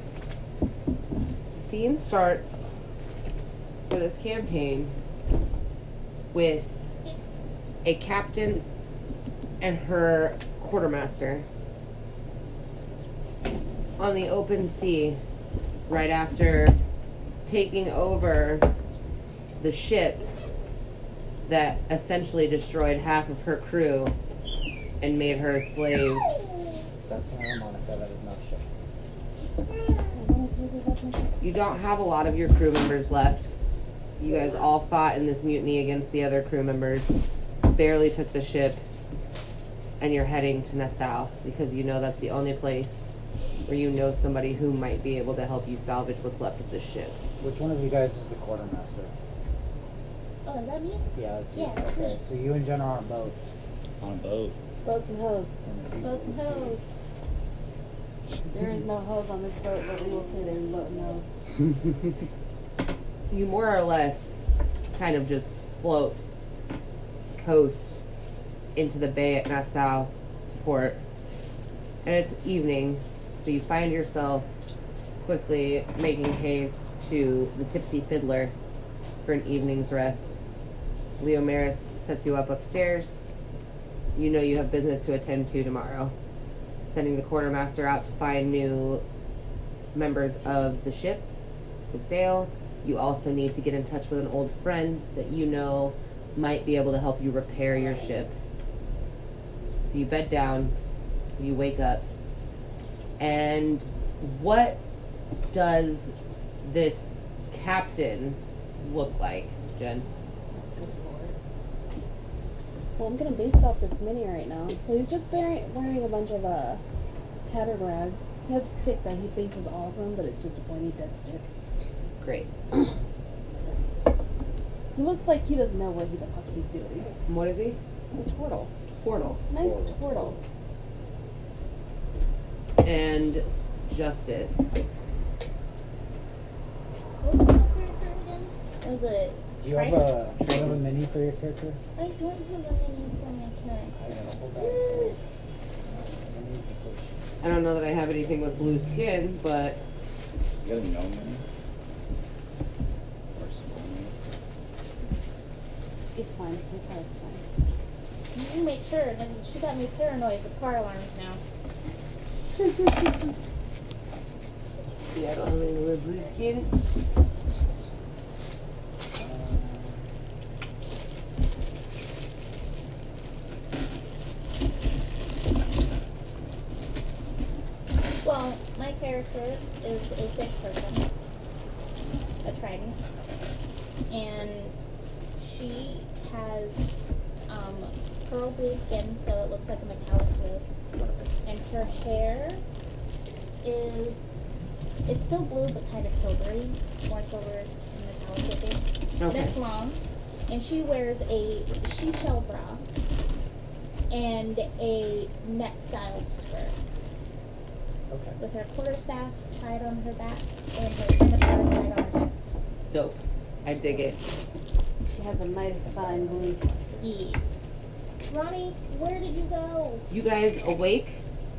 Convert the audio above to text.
scene starts for this campaign with a captain and her quartermaster on the open sea right after taking over the ship that essentially destroyed half of her crew and made her a slave. That's my harmonica that is not shut. You don't have a lot of your crew members left. You guys all fought in this mutiny against the other crew members, barely took the ship, and you're heading to Nassau because you know that's the only place where you know somebody who might be able to help you salvage what's left of this ship. Which one of you guys is the quartermaster? Oh, is that me? Yeah, that's Yeah, you. that's okay, me. so you and Jen are on both. On a boat. Boats and hoes. and you- Boats and hoes. There is no hose on this boat, but we will say there's boat and hose. you more or less kind of just float coast into the bay at Nassau port. And it's evening, so you find yourself quickly making haste to the Tipsy Fiddler for an evening's rest. Leo Maris sets you up upstairs. You know you have business to attend to tomorrow. Sending the quartermaster out to find new members of the ship to sail. You also need to get in touch with an old friend that you know might be able to help you repair your ship. So you bed down, you wake up, and what does this captain look like, Jen? Good lord. Well, I'm gonna base it off this mini right now. So he's just wearing, wearing a bunch of uh, tattered rags. He has a stick that he thinks is awesome, but it's just a pointy dead stick. Great. He looks like he doesn't know what he the fuck he's doing. And What is he? A turtle. Portal. Nice turtle. And Justice. What was my character again? Was it? Do you have a, do you have a mini for your character? I don't have a menu for my character. I gotta hold that. Minis and switch. I don't know that I have anything with blue skin, but You got a gnome in it? Or storm It's fine. The car's fine. You make sure, and then she got me paranoid with car alarms now. yeah, I don't have anything with blue skin. Well, my character is a big person, a trident, and she has um, pearl blue skin, so it looks like a metallic blue, and her hair is it's still blue but kind of silvery, more silver and metallic looking. And Okay. It's long, and she wears a she shell bra and a net styled skirt Okay. with her quarterstaff tied on her back and her peanut butter tied on her back. Dope. I dig it. She has a mighty fine blue. Yeah. Ronnie, where did you go? You guys awake.